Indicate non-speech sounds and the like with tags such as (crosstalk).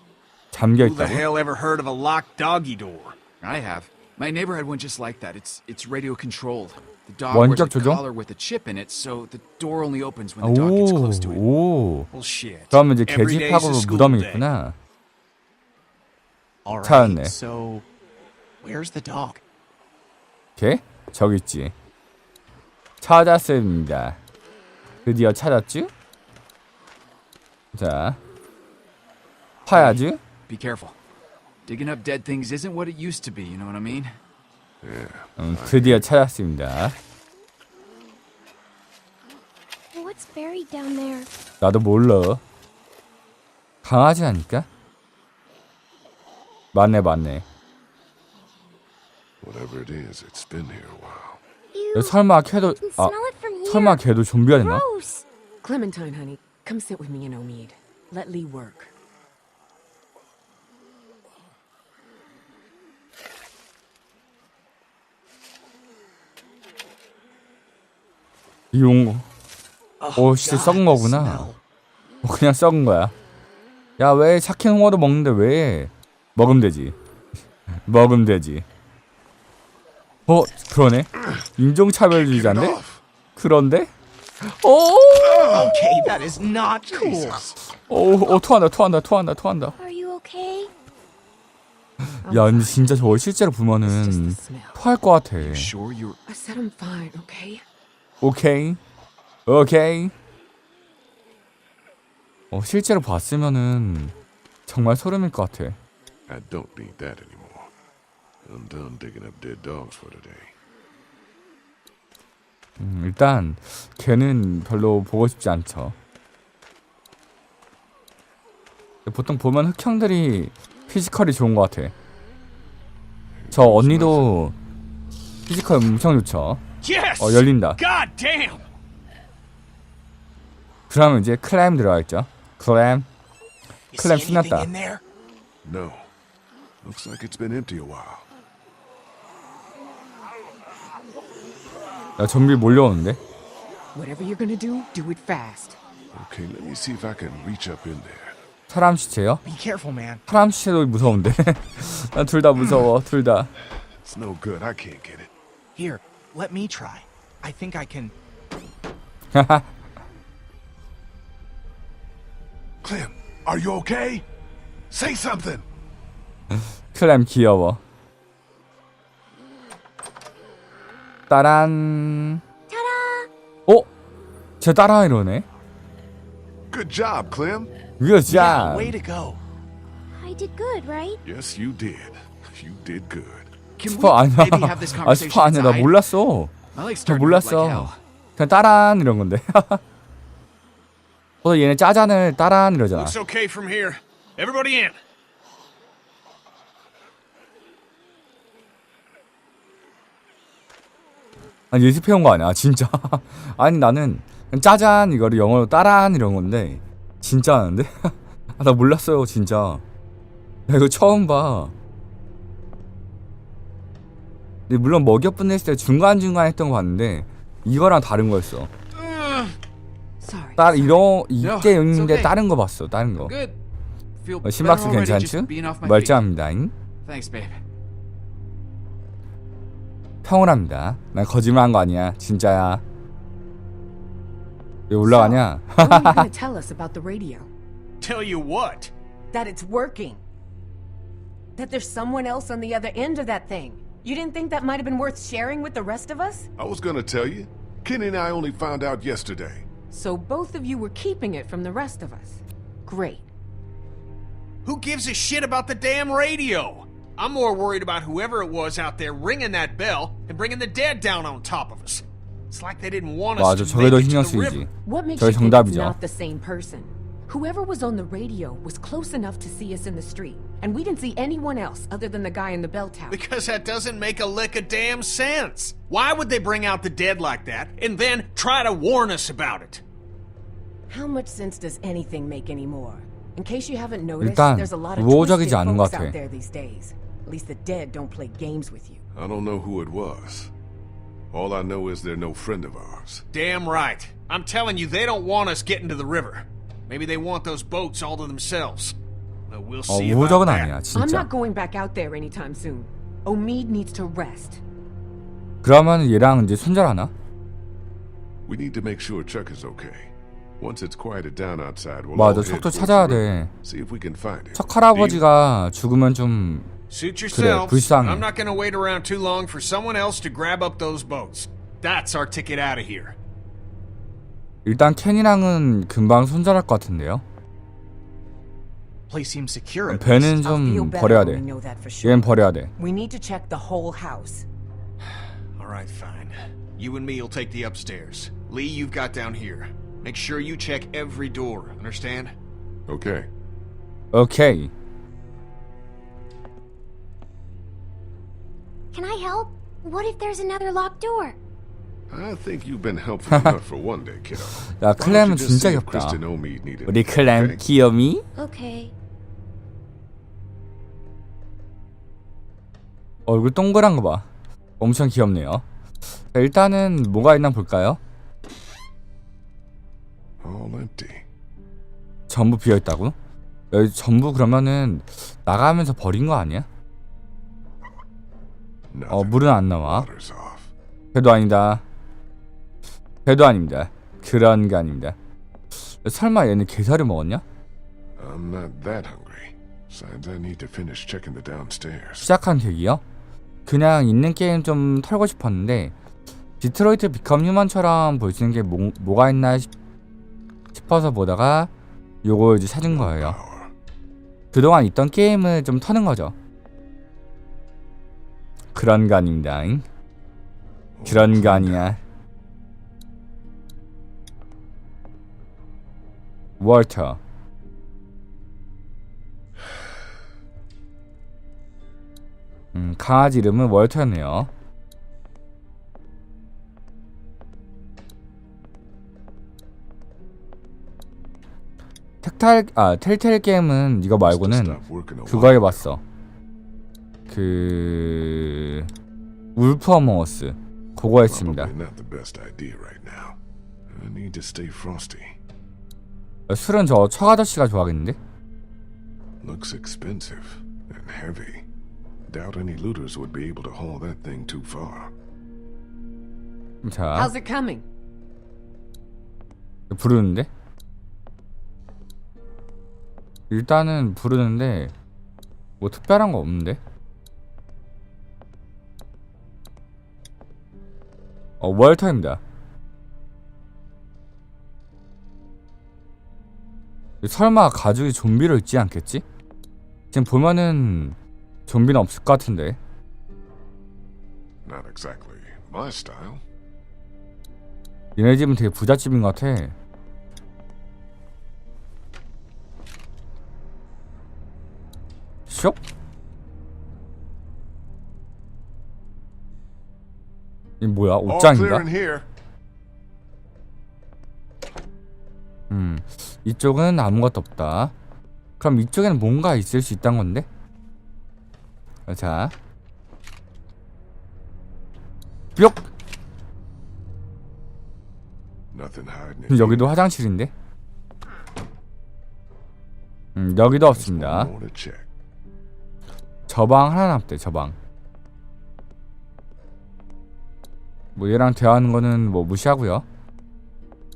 Who the hell ever heard of a locked doggy door? I have. My neighbor had one just like that. It's it's radio controlled. The dog wears a collar with a chip in it, so the door only opens when the dog gets close to it. 오, 오. Bullshit. 그러면 이제 Every day's school 무덤이 day. 있구나. 찾았네. So, where's the dog? 오케이. 저기 있지. 찾았습니다. 드디어 찾았지? 자, 파야쥬? Be careful. Digging up dead things isn't what it used to be. You know what I mean? 음, 드디어 찾았습니다. What's buried down there? 나도 몰라. 강아지 아닐까? 맞네, 맞네. Whatever it is, it's been here a while. Ew. 야, 설마 걔도 아 smell it from here. 설마 걔도 좀비가 되나? Gross. Clementine, honey, come sit with me and Omid. Let Lee work. 이용 오, 씨, 썩은 거구나. 어, 그냥 썩은 거야. 야, 왜 삭힌 홍어도 먹는데 왜? 먹으면 되지. (laughs) 먹으면 되지. 어, 그러네. 인종차별주의자인데? 그런데? 오! Okay, that is not cool. 오, 오, 토한다, 토한다, 토한다, 토한다. Are you okay? 야, 근데 진짜 저걸 실제로 보면은. 토할 것 같아. Sure, you're. I said I'm fine, okay? 오케이. 오케이. 어, 실제로 봤으면은 정말 소름일 것 같아. I don't need that anymore. I'm done digging up dead dogs for today. 음, 일단 걔는 별로 보고 싶지 않죠. 보통 보면 흑형들이 피지컬이 좋은 것 같아. 저 언니도 피지컬 엄청 좋죠. 어 열린다. 그러면 이제 클램 들어가겠죠. 클램. Anything 신났다. No. Looks like it's been empty a while. 야 좀비 몰려오는데. Whatever you're gonna do, do it fast. Okay, let me see if I can reach up in there. 사람 시체요? Be careful, man. 사람 시체도 무서운데. 난 둘 다 무서워. 둘 다. It's no good. I can't get it. Here, let me try. I think I can. Clem, are you okay? Say something. 클램 귀여워. 따란. Ta-da! 어? 쟤 따라 이러네. Good job, Clem. 으쌰. Way to go. I did good, right? Yes, you did. You did good. Can 스파 아니야. 아 스파 아니야. 나? 몰랐어. Like 몰랐어. 그냥 따란 이런 건데. 어 얘네 짜잔을 따란 이러잖아. Looks okay from here. Everybody in. 아니 예습해온 거 아니야 진짜. (laughs) 아니 나는 짜잔 이거를 영어로 따란 이런 건데 진짜 하는데. (laughs) 아, 나 몰랐어요 진짜. 야 이거 처음 봐. 근데 물론 먹여뿐 했을 때 중간 중간 했던 거 봤는데 이거랑 다른 거였어. 따 이런 이때 있는데. 다른 거 봤어 다른 거. 어, 심박수 already 괜찮죠? just being off my feet. 멀쩡합니다. 잉? Thanks, babe. 평온합니다. 난 거짓말한 거 아니야. 진짜야. 왜 올라가냐? (laughs) Tell us about the radio? Tell you what? That it's working. That there's someone else on the other end of that thing. You didn't think that might have been worth sharing with the rest of us? I was gonna tell you. Kenny and I only found out yesterday. So both of you were keeping it from the rest of us. Great. Who gives a shit about the damn radio? I'm more worried about whoever it was out there ringing that bell and bringing the dead down on top of us. It's like they didn't want us to make it to the river. What makes you think it's not the same person? Whoever was on the radio was close enough to see us in the street, and we didn't see anyone else other than the guy in the bell tower. Because that doesn't make a lick of damn sense. Why would they bring out the dead like that and then try to warn us about it? How much sense does anything make anymore? In case you haven't noticed, there's a lot of twisted folks out there these days. At least the dead don't play games with you. I don't know who it was. All I know is they're no friend of ours. Damn right. I'm telling you, they don't want us getting to the river. Maybe they want those boats all to themselves. We'll see 어, about that. 아니야, 진짜. I'm not going back out there anytime soon. Omid needs to rest. 그러면 얘랑 이제 순절하나? We need to make sure Chuck is okay. Once it's quieted down outside, we'll 맞아, 척도 찾아야 돼. 척 할아버지가 죽으면 좀 Suit yourselves. I'm not going to wait around too long for someone else to grab up those boats. That's our ticket out of here. 일단 캔이랑은 금방 손절할 것 같은데요. Place seems secure. 배는 좀 버려야 돼. 얘는 버려야 돼. We need to check the whole house. (sighs) All right, fine. You and me'll take the upstairs. Lee, you've got down here. Make sure you check every door. Understand? Okay. Okay. Can I help? What if there's another locked door? I think you've been helpful enough for one day, kiddo. 야 클램은 진짜 귀엽다. 우리 클램 okay? 귀요미? Okay. 얼굴 동그란 거 봐. 엄청 귀엽네요. 자, 일단은 뭐가 있나 볼까요? All empty. 전부 비어 있다고? 여기 전부 그러면은 나가면서 버린 거 아니야? 어. 물은 안 나와. 배도 아니다. 배도 아닙니다. 그런 게 아닙니다. 설마 얘는 게살을 먹었냐? 시작한 계기요? 그냥 있는 게임 좀 털고 싶었는데 디트로이트 비컴 휴먼처럼 보여주는 게 뭐, 뭐가 있나 싶, 싶어서 보다가 요거 이제 찾은 거예요. 그동안 있던 게임을 좀 터는 거죠. 그런 거 아닙니다. 잉? 그런 거 아니야. 월터. 음, 강아지 이름은 월터였네요. 텍탈 아 텔텔 게임은 이거 말고는 그거. 해봤어. 그 울프 어머어스 그거 했습니다. 술은 저 처가더씨가 좋아하겠는데? Looks expensive and heavy. Doubt any looters would be able to haul that thing too far. 자 How's it coming? 부르는데? 일단은 부르는데 뭐 특별한 거 없는데? 어 월터입니다. 설마 가죽이 좀비로 있지 않겠지? 지금 보면은 좀비는 없을 것 같은데 Not exactly my style. 얘네 집은 되게 부잣집인 것 같아. 쇽? 이 뭐야? 옷장인가? 음, 이쪽은 아무것도 없다. 그럼 이쪽에는 뭔가 있을 수 있단 건데? 자, 뿅! (laughs) 여기도 화장실인데? 음, 여기도. 없습니다. 저 방 하나 남대 저 방. 뭐 얘랑 대화하는 거는 뭐 무시하고요.